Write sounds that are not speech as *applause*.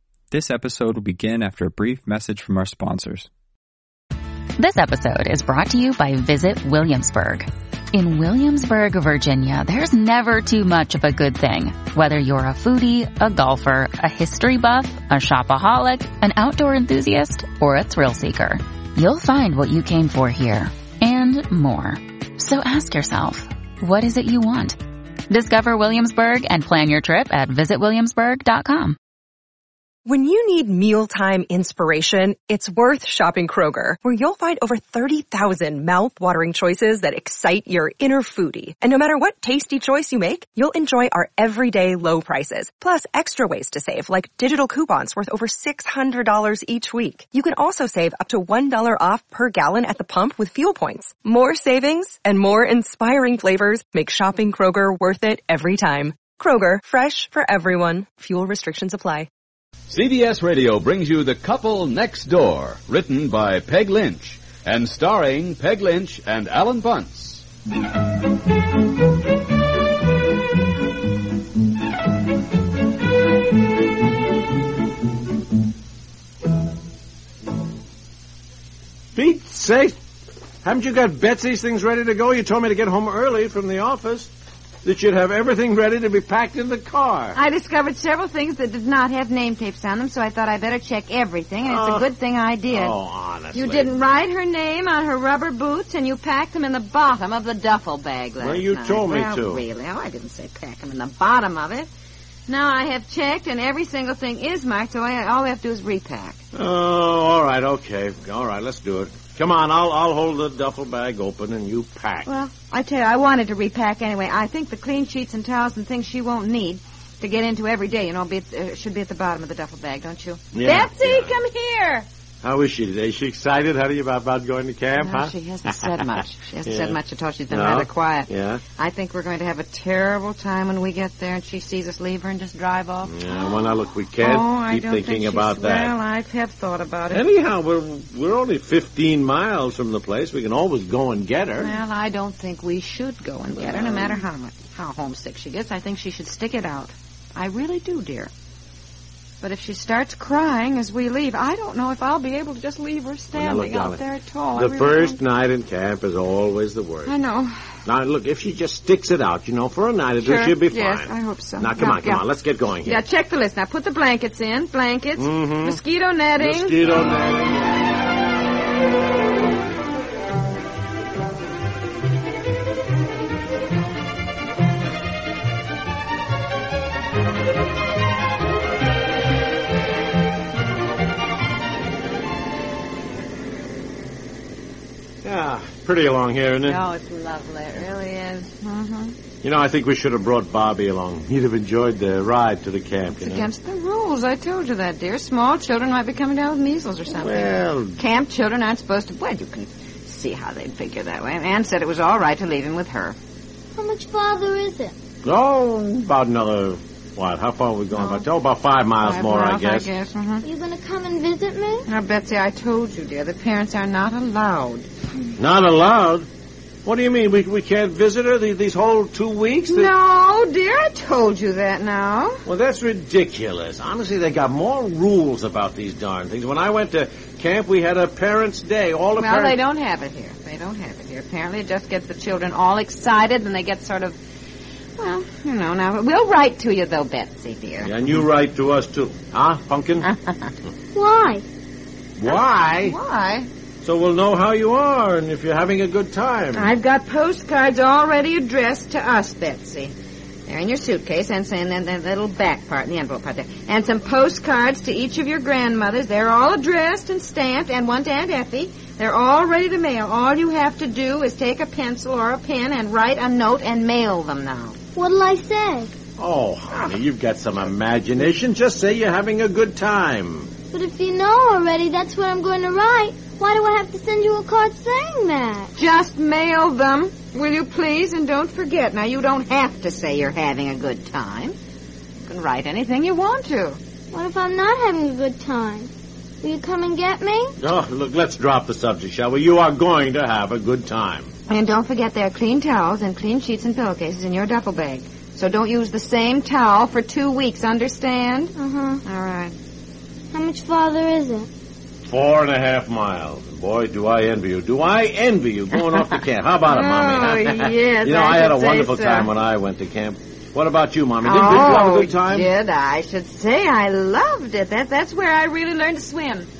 This episode will begin after a brief message from our sponsors. This episode is brought to you by Visit Williamsburg. In Williamsburg, Virginia, there's never too much of a good thing. Whether you're a foodie, a golfer, a history buff, a shopaholic, an outdoor enthusiast, or a thrill seeker, you'll find what you came for here and more. So ask yourself, what is it you want? Discover Williamsburg and plan your trip at visitwilliamsburg.com. When you need mealtime inspiration, it's worth shopping Kroger, where you'll find over 30,000 mouth-watering choices that excite your inner foodie. And no matter what tasty choice you make, you'll enjoy our everyday low prices, plus extra ways to save, like digital coupons worth over $600 each week. You can also save up to $1 off per gallon at the pump with fuel points. More savings and more inspiring flavors make shopping Kroger worth it every time. Kroger, fresh for everyone. Fuel restrictions apply. CBS Radio brings you The Couple Next Door, written by Peg Lynch and starring Peg Lynch and Alan Bunce. Pete, sake, haven't you got Betsy's things ready to go? You told me to get home early from the office. That you'd have everything ready to be packed in the car. I discovered several things that did not have name tapes on them, so I thought I better check everything, and it's Oh. a good thing I did. Oh, honestly. you didn't write her name on her rubber boots, and you packed them in the bottom of the duffel bag last Well, you night. told me Well, to. Really? Oh, I didn't say pack them in the bottom of it. Now I have checked, and every single thing is marked, so I, all I have to do is repack. Oh, all right, okay. All right, let's do it. Come on, I'll I'll hold the duffel bag open and you pack. Well, I tell you, I wanted to repack anyway. I think the clean sheets and towels and things she won't need to get into every day, you know, be at, uh, should be at the bottom of the duffel bag, don't you? Yeah, Betsy, yeah. come here. How is she today? Is she excited? How do you about, about going to camp, No, huh? she hasn't *laughs* said much. She hasn't Yeah. said much at all. She's been No? rather quiet. Yeah. I think we're going to have a terrible time when we get there and she sees us leave her and just drive off. Yeah, well, now look, we can't oh, I Mm. keep don't thinking think she's- about that. Well, I have thought about it. Anyhow, we're we're only 15 miles from the place. We can always go and get her. Well, I don't think we should go and get her, no matter how much, how homesick she gets. I think she should stick it out. I really do, dear. But if she starts crying as we leave, I don't know if I'll be able to just leave her now, look, standing out darling, there at all. I the really first don't- night in camp is always the worst. I know. Now, look, if she just sticks it out, you know, for a night or two, Sure. she'll be fine. Yes, I hope so. Now, come Yeah, on, come yeah. on. Let's get going Yeah, here. check the list. Now put the blankets in. Blankets. Mhm. Mosquito netting. Mosquito net. Yeah, pretty along here, isn't it? Oh, it's lovely. It really is. Mm-hmm. You know, I think we should have brought Bobby along. He'd have enjoyed the ride to the camp, you It's know. against the rules. I told you that, dear. Small children might be coming down with measles or something. Well, Camp children aren't supposed to. Well, you can see how they figure that way. Anne said it was all right to leave him with her. How much farther is it? oh, about another, what, how far are we going? About, oh, about five miles Five more, miles, I guess. I guess. hmm Are you going to come and visit me? Now, Betsy, I told you, dear, the parents are not allowed. Not allowed? What do you mean? We, we can't visit her these, these whole two weeks? The- No, dear, I told you that now. Well, that's ridiculous. Honestly, they got more rules about these darn things. When I went to camp, we had a parents' day. All the Well, parents... they don't have it here. They don't have it here. Apparently, it just gets the children all excited, and they get sort of, well, you know. Now, we'll write to you though, Betsy dear. And you write to us, too. Huh, Pumpkin? Why? Why? Why? So we'll know how you are and if you're having a good time. I've got postcards already addressed to us, Betsy. They're in your suitcase, and saying that that little back part, in the envelope part there, and some postcards to each of your grandmothers. They're all addressed and stamped, and one to Aunt Effie. They're all ready to mail. All you have to do is take a pencil or a pen and write a note and mail them now. What'll I say? Oh, honey, you've got some imagination. Just say you're having a good time. But if you know already that's what I'm going to write, why do I have to send you a card saying that? Just mail them, will you please? And don't forget. Now, you don't have to say you're having a good time. You can write anything you want to. What if I'm not having a good time? Will you come and get me? Oh, look, let's drop the subject, shall we? You are going to have a good time. And don't forget there are clean towels and clean sheets and pillowcases in your duffel bag. So don't use the same towel for two weeks, understand? Uh huh. All right. How much farther is it? Four and a half miles. Boy, do I envy you. Do I envy you going off to camp. How about it, Mommy? *laughs* *laughs* Oh, yes, you know, I, I had a should say wonderful so. Oh, time when I went to camp. What about you, Mommy? Didn't you have a good time? did I? I should say I loved it. That, that's where I really learned to swim.